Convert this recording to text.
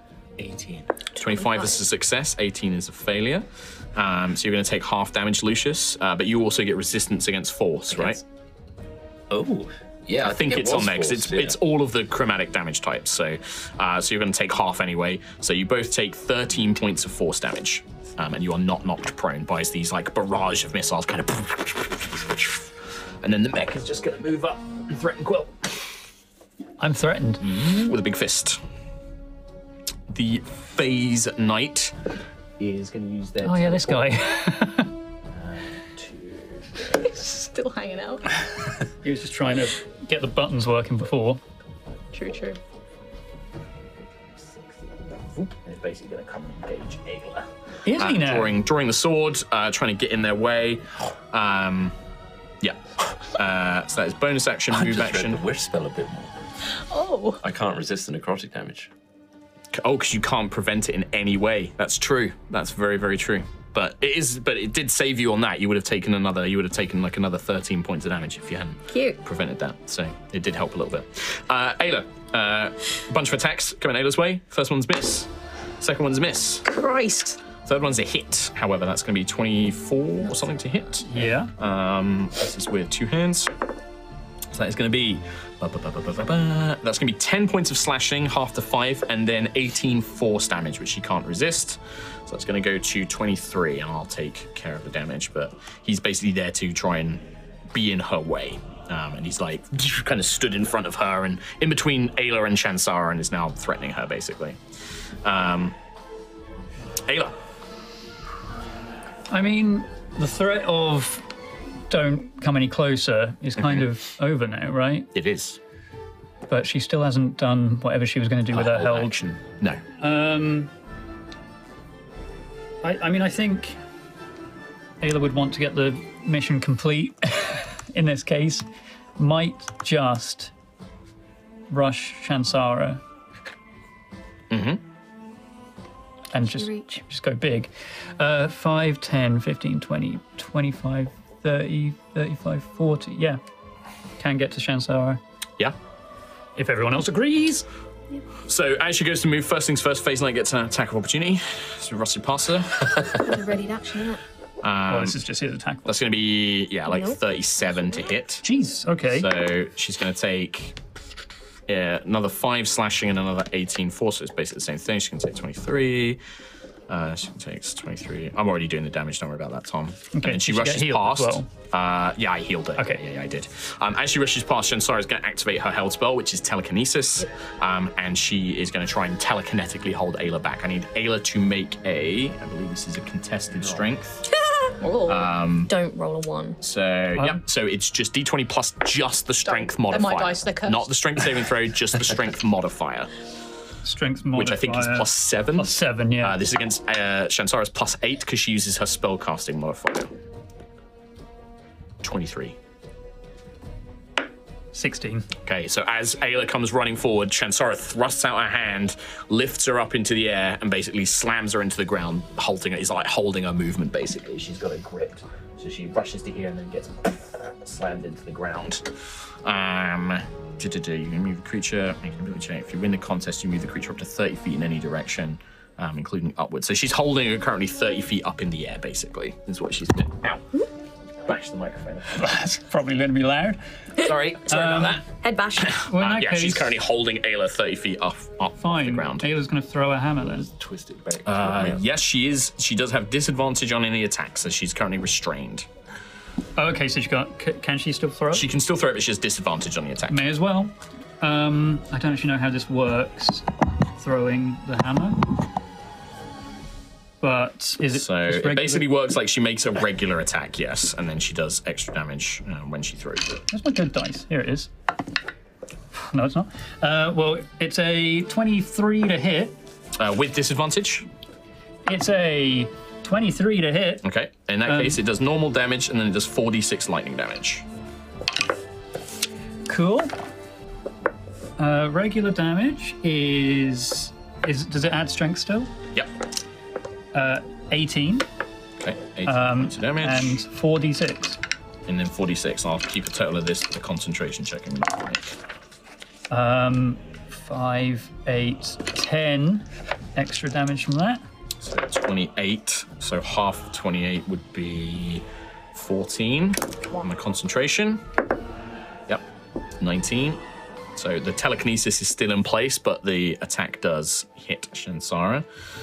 18. 25 is a success, 18 is a failure. Um, so you're going to take half damage, Lucius, uh, but you also get resistance against force, right? Oh. Yeah, I think it's on next. It's it's all all of the chromatic damage types, so uh, so you're going to take half anyway. So you both take 13 points of force damage, um, and you are not knocked prone by these like barrage of missiles, kind of. And then the mech is just going to move up and threaten Quill I'm threatened. with a big fist. The phase knight is going to use their Oh, yeah, this guy. Still hanging out. he was just trying to get the buttons working before. True, true. It's basically going to come and engage Ayla. Is he now? drawing drawing the sword, uh, trying to get in their way. Um, yeah. Uh, so that is bonus action, I move just action. read the wish spell a bit more. Oh, I can't resist the necrotic damage. Oh, because you can't prevent it in any way. That's true. That's very, very true. But it is. But it did save you on that. You would have taken another. You would have taken like another 13 points of damage if you hadn't Cute. prevented that. So it did help a little bit. Uh, Ayla, uh, bunch of attacks coming Ayla's way. First one's miss. Second one's miss. Christ. Third one's a hit. However, that's going to be 24 or something to hit. Yeah. Um, this is with two hands. So that is going to be. ba, ba, ba, ba, ba, ba, ba. That's going to be 10 points of slashing, half to 5, and then 18 force damage, which he can't resist. So that's going to go to 23, and I'll take care of the damage. But he's basically there to try and be in her way. Um, and he's like kind of stood in front of her and in between Ayla and Shansara and is now threatening her, basically. Um, Ayla. I mean, the threat of don't come any closer is kind of over now, right? It is. But she still hasn't done whatever she was going to do with her Whole held. action. No. Um, I, I mean, I think Ayla would want to get the mission complete in this case. Might just rush Shansara. Mm-hmm. And just, reach. just go big. Uh, 5, 10, 15, 20, 25, 30, 35, 40. Yeah. Can get to Shansara. Yeah. If everyone else agrees. So as she goes to move, first things first, Phase Knight gets an attack of opportunity. So rusted past her. That's a readied action, isn't it? oh, this is just his attack. That's going to be yeah, like Nope. 37 to hit. Jeez, okay. So she's going to take yeah, another five slashing and another 18 force. So it's basically the same thing. She can take 23. Uh, she takes 23. I'm already doing the damage. Don't worry about that, Tom. and Okay, then she did you get rushes healed past. as well? Uh, yeah, I healed her. Okay. Yeah, yeah, I did. Um, as she rushes past, Shansara is going to activate her held spell, which is telekinesis, um, and she is going to try and telekinetically hold Ayla back. I need Ayla to make a. I believe this is a contested strength. Oh, Um, Don't roll a one. So yeah, so it's just d20 plus just the strength Don't. They're my modifier, dice, they're cursed. not the strength saving throw, just the strength modifier, Strength modifier. which I think is plus seven. Plus seven, yeah. Uh, this is against uh, Shansara's plus eight because she uses her spellcasting modifier. Twenty-three. 16. Okay, so as Ayla comes running forward, Shansara thrusts out her hand, lifts her up into the air, and basically slams her into the ground, halting her. Is like holding her movement, basically. She's got it gripped. So she rushes to here and then gets slammed into the ground. Um, du-du-du, you can move the creature, make an ability check. If you win the contest, you move the creature up to 30 feet in any direction, um, including upwards. So she's holding her currently 30 feet up in the air, basically, is what she's doing. Ow. Bash the microphone. Um, That's probably going to be loud. Sorry, sorry about that. Head bash. Well, in Uh, that yeah, case, she's currently holding Ayla 30 feet off, off off fine. the ground. Taylor's going to throw a hammer then. Twisted back. Uh, yes, she is. She does have disadvantage on any attacks, as she's currently restrained. Oh, okay, so she got. C- can she still throw? it? She can still throw it, but she has disadvantage on the attack. may as well. Um, I don't actually know how this works. Throwing the hammer. But is it So just it regular- basically works like she makes a regular attack, yes, and then she does extra damage uh, when she throws it. Where's my good dice? Here it is. No, it's not. Uh, well, it's a 23 to hit. Uh, with disadvantage, It's a 23 to hit. okay. In that Um, case, it does normal damage, and then it does 4d6 lightning damage. Cool. Uh, regular damage is is does it add strength still? Yep. Uh, 18 Okay. 18 points of damage, Um, and and, 4d6. then 46. I'll keep a total of this for the concentration check. I'm gonna make. Um, 5, 8, 10 extra damage from that. So 28. So half of 28 would be 14 on my concentration. Yep. 19. So the telekinesis is still in place, but the attack does hit Shansara.